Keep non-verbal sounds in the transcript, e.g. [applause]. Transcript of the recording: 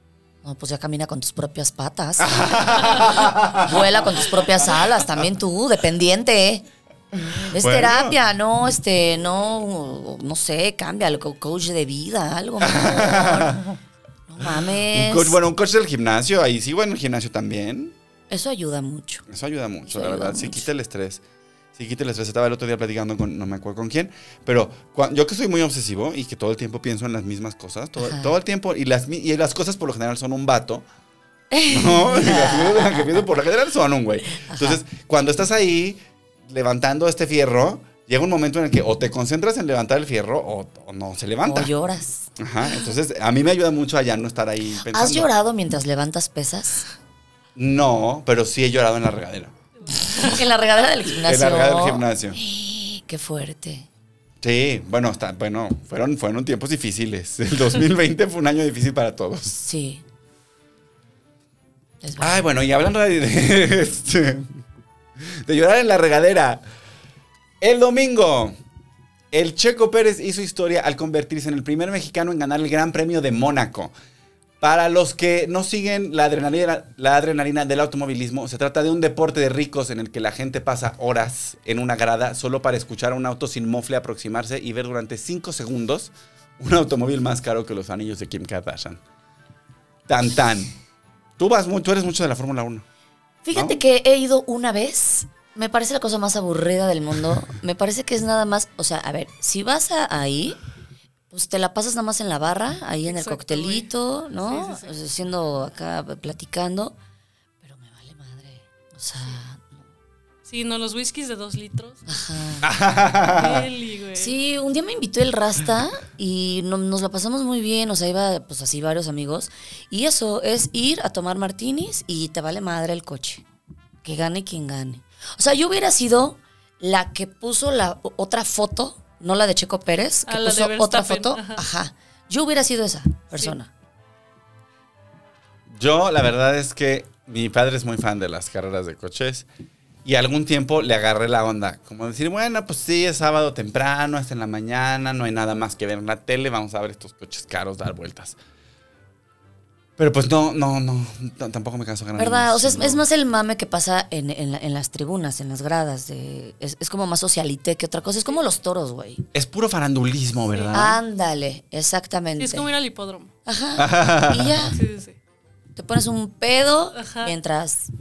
No, pues ya camina con tus [laughs] propias patas. Vuela con tus propias alas, también tú, dependiente. ¿eh? Es Bueno. terapia, no, este, no, no sé, cámbialo, co- coach de vida, algo. mejor. No Un mames. coach- bueno, un coach del gimnasio, ahí sigo en el gimnasio también. Eso ayuda mucho. Eso ayuda mucho, Eso la ayuda verdad. Sí, mucho. quita el estrés. Sí, quita el estrés. Estaba el otro día platicando con, no me acuerdo con quién, pero cua- yo que soy muy obsesivo y que todo el tiempo pienso en las mismas cosas, todo, Ajá. todo el tiempo, y las, mi- y las cosas por lo general son un [laughs] vato. ¿no? [laughs] Y las cosas en las que pienso por lo general son un güey. Entonces, cuando estás ahí levantando este fierro, llega un momento en el que o te concentras en levantar el fierro o, o no se O levanta. lloras. Ajá, entonces a mí me ayuda mucho a ya no estar ahí pensando. ¿Has llorado mientras levantas pesas? [laughs] No, pero sí he llorado en la regadera. En la regadera del gimnasio. En la regadera del gimnasio. Qué fuerte. Sí, bueno, está, bueno, fueron, fueron tiempos difíciles. El 2020 fue un año difícil para todos. Sí. Es verdad. Ay, bueno, y hablando de, de- este, de llorar en la regadera. El domingo, el Checo Pérez hizo historia al convertirse en el primer mexicano en ganar el Gran Premio de Mónaco. Para los que no siguen la adrenalina, la adrenalina del automovilismo, se trata de un deporte de ricos en el que la gente pasa horas en una grada solo para escuchar a un auto sin mofle aproximarse y ver durante 5 segundos un automóvil más caro que los anillos de Kim Kardashian. Tan tan. Tú vas mucho, eres mucho de la Fórmula 1. Fíjate ¿no? que he ido una vez. Me parece la cosa más aburrida [laughs] del mundo. Me parece que es nada más. O sea, a ver, si vas a ahí, pues te la pasas nada más en la barra, ahí en el Exacto, coctelito, güey. ¿no? Sí, sí, sí. O sea, Siendo acá platicando. Pero me vale madre. O sea, Sí, no, los whiskies de dos litros. ajá. Eli, güey. Sí, un día me invitó el Rasta y no- nos la pasamos muy bien, o sea, iba pues así varios amigos. Y eso es ir a tomar martinis y te vale madre el coche. Que gane quien gane. O sea, yo hubiera sido la que puso la o- otra foto, no la de Checo Pérez, Ah, que la de puso otra Verstappen, foto. ajá. Ajá. Yo hubiera sido esa persona. Yo, la verdad es que mi padre es muy fan de las carreras de coches y algún tiempo le agarré la onda. Como decir, bueno, pues sí, es sábado temprano, es en la mañana, no hay nada más que ver en la tele, vamos a ver estos coches caros dar vueltas. Pero pues no, no, no, t- tampoco me canso ganando. ¿Verdad? O sea, es, No. es más el mame que pasa en, en la- en las tribunas, en las gradas. de- es, es como más socialité que otra cosa. Es como los toros, güey. Es puro farandulismo, Ah, ¿verdad? Ándale, Sí, exactamente. es como ir al hipódromo. Ajá. Y ya. Sí, sí, sí. Te pones un pedo Ajá. mientras